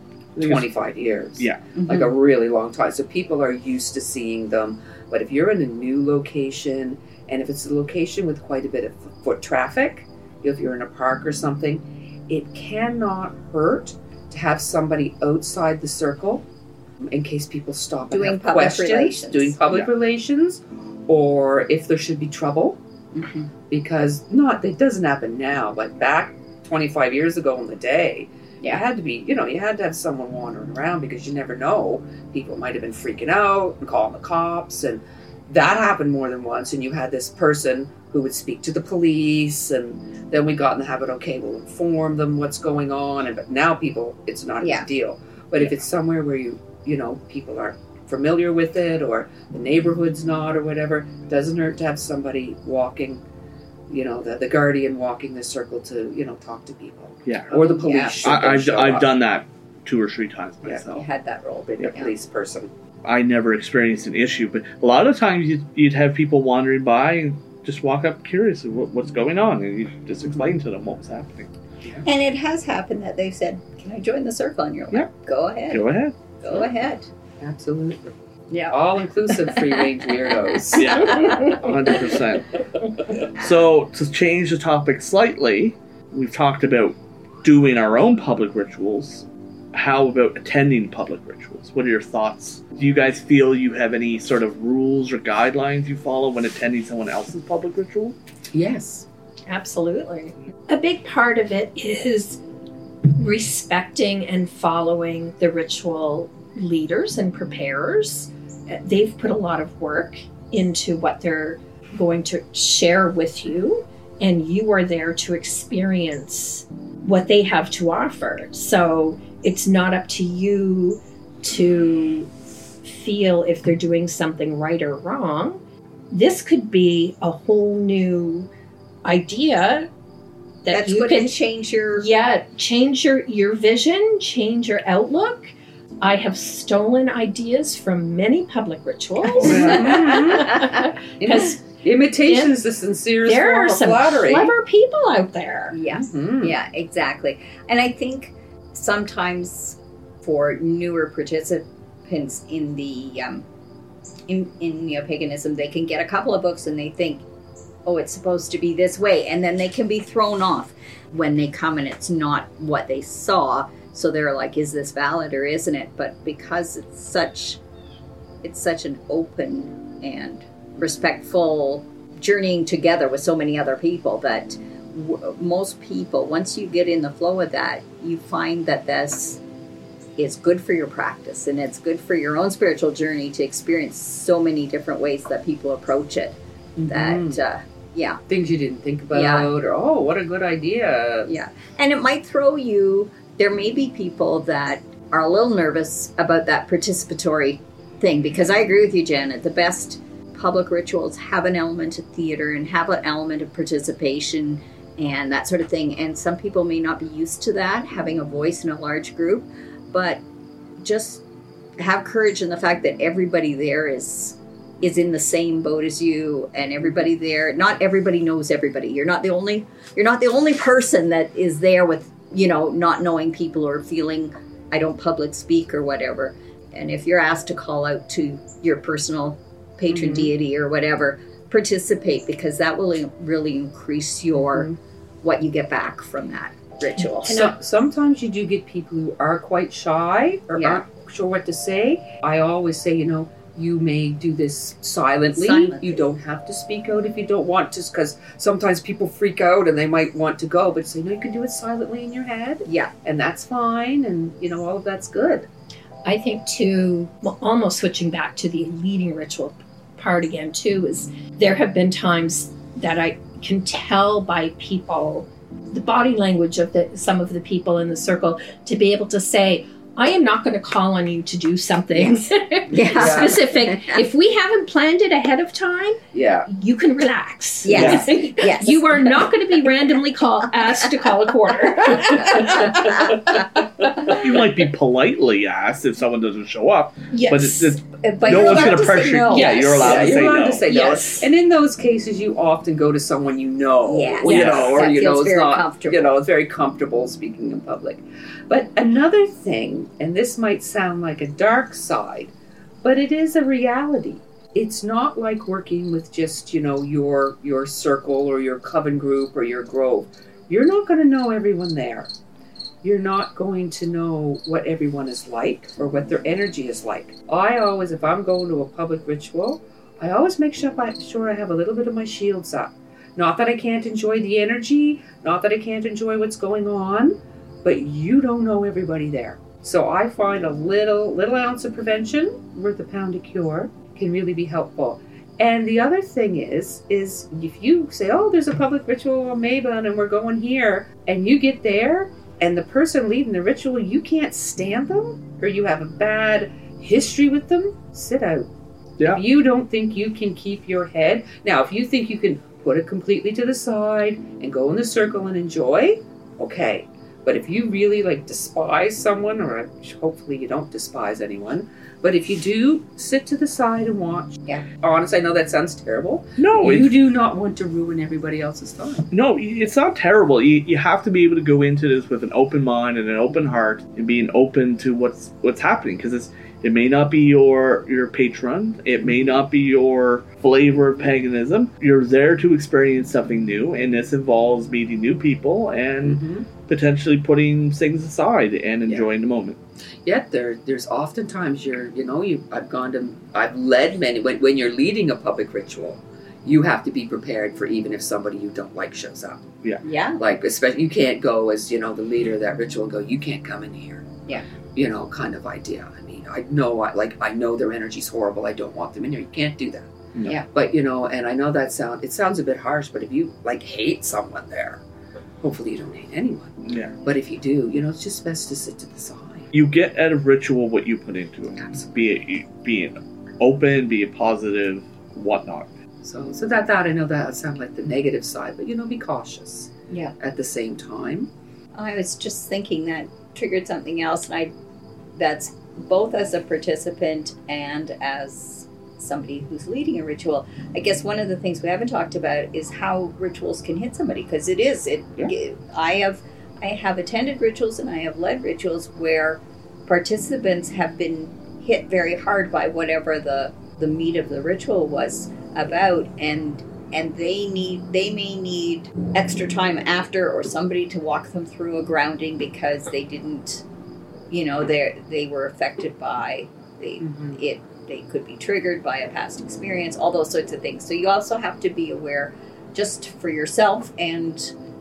25 years Yeah. like a really long time so people are used to seeing them but if you're in a new location and if it's a location with quite a bit of foot traffic if you're in a park or something it cannot hurt to have somebody outside the circle in case people stop and Doing public questions relations. doing public Yeah. relations or if there should be trouble Mhm. because not it doesn't happen now but back 25 years ago in the day you Yeah. had to be you know you had to have someone wandering around because you never know people might have been freaking out and calling the cops and that happened more than once and you had this person who would speak to the police and then we got in the habit okay we'll inform them what's going on and but now people it's not a Yeah. big deal but if it's somewhere where you you know people are familiar with it or the neighborhood's not or whatever doesn't hurt to have somebody walking you know the, the guardian walking the circle to you know talk to people Yeah. or the police Yeah. I, I've, I've up. done that two or three times myself Yeah. I myself. had that role. being Yeah. police person I never experienced an issue, but a lot of times you'd, you'd have people wandering by and just walk up curious of what, what's going on, and you just explain to them what was happening. And it has happened that they've said, "Can I join the circle?" And you're like, Yeah. "Go ahead, Go ahead. go ahead." absolutely Yeah. all inclusive free range weirdos Yeah, hundred percent. So to change the topic slightly, we've talked about doing our own public rituals. How about attending public rituals? What are your thoughts? Do you guys feel you have any sort of rules or guidelines you follow when attending someone else's public ritual? yes Absolutely. A big part of it is respecting and following the ritual leaders and preparers. They've put a lot of work into what they're going to share with you, and you are there to experience what they have to offer. So it's not up to you to feel if they're doing something right or wrong. This could be a whole new idea that That's you can to change your. yeah change your your vision change your outlook i have stolen ideas from many public rituals because imitation is the sincerest there form are of some flattery clever people out there Yeah. Mhm. Yeah, exactly. And I think sometimes for newer participants in the um, in, in neo-paganism, they can get a couple of books and they think, oh, it's supposed to be this way, and then they can be thrown off when they come and it's not what they saw. So they're like, is this valid or isn't it? But because it's such it's such an open and respectful journeying together with so many other people that w- most people, once you get in the flow of that, you find that this is good for your practice and it's good for your own spiritual journey to experience so many different ways that people approach it. That, uh, yeah, things you didn't think about Yeah. or oh what a good idea yeah. And it might throw you, there may be people that are a little nervous about that participatory thing because I agree with you, Janet. The best public rituals have an element of theater and have an element of participation and that sort of thing. And some people may not be used to that, having a voice in a large group, but just have courage in the fact that everybody there is is in the same boat as you and everybody there not everybody knows everybody you're not the only you're not the only person that is there with you know not knowing people or feeling i don't public speak or whatever and if you're asked to call out to your personal patron Mhm. deity or whatever participate because that will really increase your Mhm. what you get back from that ritual So, sometimes you do get people who are quite shy or Yeah. aren't sure what to say. I always say, you know, you may do this silently. Silently. You don't have to speak out if you don't want to, because sometimes people freak out and they might want to go. But say, no, you can do it silently in your head, yeah and that's fine, and you know, all of that's good. I think too, well, almost switching back to the leading ritual part again too, is there have been times that I can tell by people, the body language of the some of the people in the circle, to be able to say, I am not going to call on you to do something Yeah. specific. if we haven't planned it ahead of time, Yeah. you can relax. Yes. Yes. You are not going to be randomly call, asked to call a quarter. You might be politely asked if someone doesn't show up, Yes. but it's, it's uh, But no one's going to to say pressure no. you. Yeah, you're allowed Yeah, to you're say allowed no. to say Yes. no. And in those cases, you often go to someone you know. Yes. You Yes. know, or That you know, feels it's very not. comfortable. You know, it's very comfortable speaking in public. But another thing, and this might sound like a dark side, but it is a reality. It's not like working with just you know your your circle or your coven group or your grove. You're not going to know everyone there. You're not going to know what everyone is like or what their energy is like. I always, if I'm going to a public ritual, I always make sure I, sure I have a little bit of my shields up. Not that I can't enjoy the energy, not that I can't enjoy what's going on, but you don't know everybody there. So I find a little little ounce of prevention worth a pound of cure can really be helpful. And the other thing is, is if you say, "Oh, there's a public ritual on Mabon, and we're going here," and you get there, and the person leading the ritual, you can't stand them, or you have a bad history with them, sit out. Yeah. If you don't think you can keep your head now, if you think you can put it completely to the side and go in the circle and enjoy, okay. But if you really like despise someone, or hopefully you don't despise anyone, but if you do, sit to the side and watch. Yeah. Honest, I know that sounds terrible. No, you do not want to ruin everybody else's time. no, it's not terrible. You, you have to be able to go into this with an open mind and an open heart and being open to what's what's happening because it's it may not be your your patron, it may not be your flavor of paganism. You're there to experience something new, and this involves meeting new people and Mm-hmm. Potentially putting things aside and enjoying the moment. Yet there, there's oftentimes you're, you know, you. I've gone to, I've led many. When, when you're leading a public ritual, you have to be prepared for even if somebody you don't like shows up. Yeah, yeah. Like, especially you can't go as you know the leader of that ritual and go, you can't come in here. Yeah. You know, kind of idea. I mean, I know, I like, I know their energy's horrible. I don't want them in here. You can't do that. No. Yeah. But you know, and I know that sound. It sounds a bit harsh, but if you like hate someone there, hopefully you don't hate anyone. Yeah. But if you do, you know, it's just best to sit to the side. You get out of ritual what you put into it. Absolutely. Be it being open, be it positive, whatnot. So, so that that I know that sounds like the negative side, but you know, be cautious Yeah. at the same time. I was just thinking that triggered something else, and I that's both as a participant and as somebody who's leading a ritual. I guess one of the things we haven't talked about is how rituals can hit somebody because it is it. I have I have attended rituals and I have led rituals where participants have been hit very hard by whatever the the meat of the ritual was about and and they need they may need extra time after or somebody to walk them through a grounding because they didn't you know they they were affected by the Mhm. it they could be triggered by a past experience all those sorts of things so you also have to be aware just for yourself and